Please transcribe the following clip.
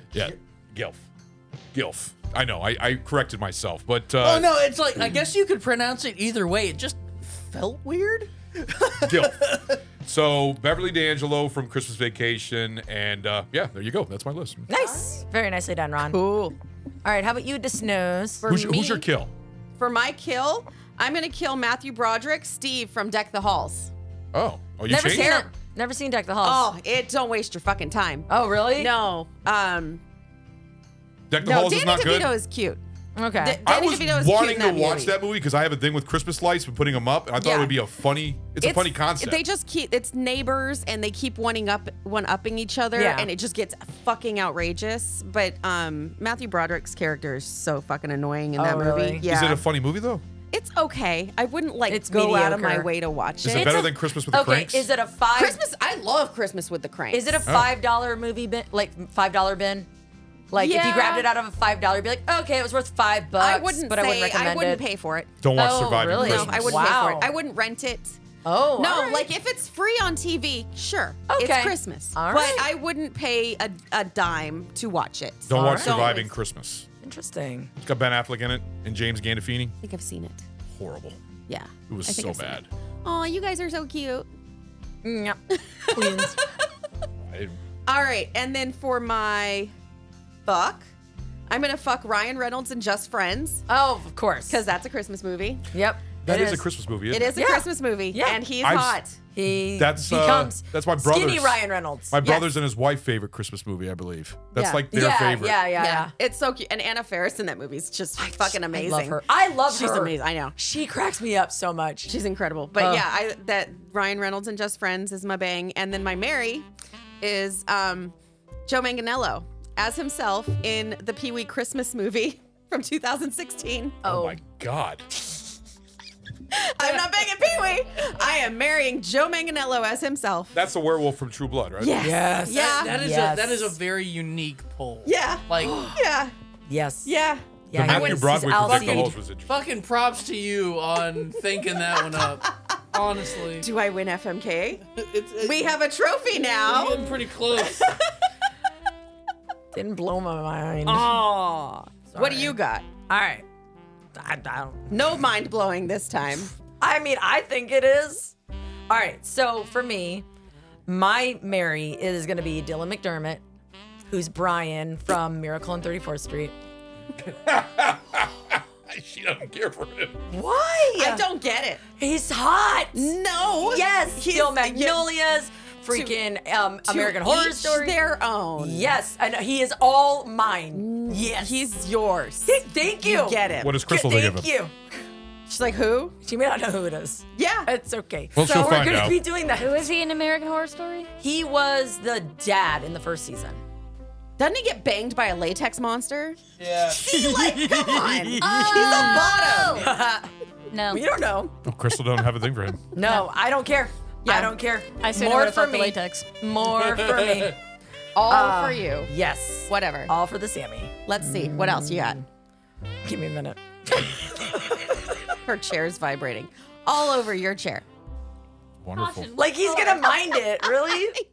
Yeah. Gilf. Gilf. I know. I, I corrected myself, but uh, Oh no, it's like I guess you could pronounce it either way. It just felt weird. gilf. So Beverly D'Angelo from Christmas Vacation, and uh, yeah, there you go. That's my list. Nice. Very nicely done, Ron. Cool. All right, how about you, Disnose? For Who's your, who's your me- kill? For my kill, I'm gonna kill Matthew Broderick, Steve from Deck the Halls. Oh, oh, you Never changed. seen that. Never seen Deck the Halls. Oh, it don't waste your fucking time. Oh, really? No, um, Deck the no. Halls Danny is not DeVito good. is cute. Okay. D- I Danny was DeVito is cute wanting in to that watch movie. that movie because I have a thing with Christmas lights, but putting them up, and I thought Yeah. it would be a funny. It's, a funny concept. They just keep it's neighbors and they keep wanting up one upping each other Yeah. and it just gets fucking outrageous. But um Matthew Broderick's character is so fucking annoying in that Oh, movie. really? Is Is Yeah. it a funny movie though? it's okay. I wouldn't like It's go out of my mediocre. way to watch Is it. it better than Christmas with the okay, Cranks? Oh. is it a five? Christmas I love Christmas with the Cranks. Is it a five dollar movie bin? Like five dollar bin? Like if you Yeah. grabbed it out of a five dollar, be like, okay, it was worth five bucks. I wouldn't but say, I wouldn't recommend wouldn't it. pay for it. Don't watch Oh, Surviving really? No, Christmas. No, I wouldn't pay Wow. for it. I wouldn't rent it. Oh No, all right. like if it's free on TV, sure. Okay. It's Christmas. All but right. I wouldn't pay a, a dime to watch it. Don't watch Alright. Surviving Christmas. interesting. It's got Ben Affleck in it and James Gandolfini. I think I've seen it. Horrible. Yeah. It was so bad. Oh, you guys are so cute. Yeah. Queens. I, All right, and then for my fuck, I'm gonna fuck Ryan Reynolds and Just Friends Oh, of course. because that's a Christmas movie. yep, that it is a Christmas movie. Isn't It is a Yeah. Christmas movie, Yeah. and he's I've- hot. He That's, uh, becomes that's my skinny brother's- Ryan Reynolds. My brother's and his wife favorite Christmas movie, I believe. That's Yeah. like their yeah, favorite. yeah, yeah, yeah. yeah, it's so cute. And Anna Faris in that movie is just fucking amazing. I love her. I love She's her. amazing. I know. She cracks me up so much. She's incredible. But Oh. yeah, I that Ryan Reynolds and Just Friends is my bang, and then my Mary is um, Joe Manganello as himself in the Pee Wee Christmas movie from 2016. Oh my god. I'm not banging Pee Wee. I am marrying Joe Manganello as himself. That's the werewolf from True Blood, right? Yes. Yes. Yeah. That is Yes. a that is a very unique poll. Yeah. Like yeah. yes. Yeah. The Yeah. Matthew he's Broderick from Dick the outstanding. Halls was interesting. fucking props to you on thinking that one up. Honestly. Do I win FMK? It's, it's, We have a trophy we're now. getting pretty close. Didn't blow my mind. Aw. What do you got? All right. I, I don't. No mind blowing this time. I mean, I think it is. All right. So for me, my Mary is going to be Dylan McDermott, who's Brian from Miracle on 34th Street. She doesn't care for him. Why? I don't get it. He's hot. No. Yes. He's- Steel Magnolias, freaking um, To American Horror each Story. Their own. Yes. I know. He is all mine. Yes. He's yours. Thank you. You get him. What does Crystal think of Thank him? you. She's like, who? Uh, She may not know who it is. Yeah. It's okay. Well, so she'll we're find gonna out. be doing that. Who is he in American Horror Story? He was the dad in the first season. Doesn't he get banged by a latex monster? yeah. Come on. Um, No. We don't know. Oh, Crystal don't have a thing for him. No, I don't care. I Yeah. don't care. I sooner More would've for fucked the me. latex. More for me. All for you. Yes. Whatever. All for the Sammy. Let's see. What else you got? Give me a minute. Her chair's vibrating. All over your chair. Wonderful. Like he's gonna mind it, really?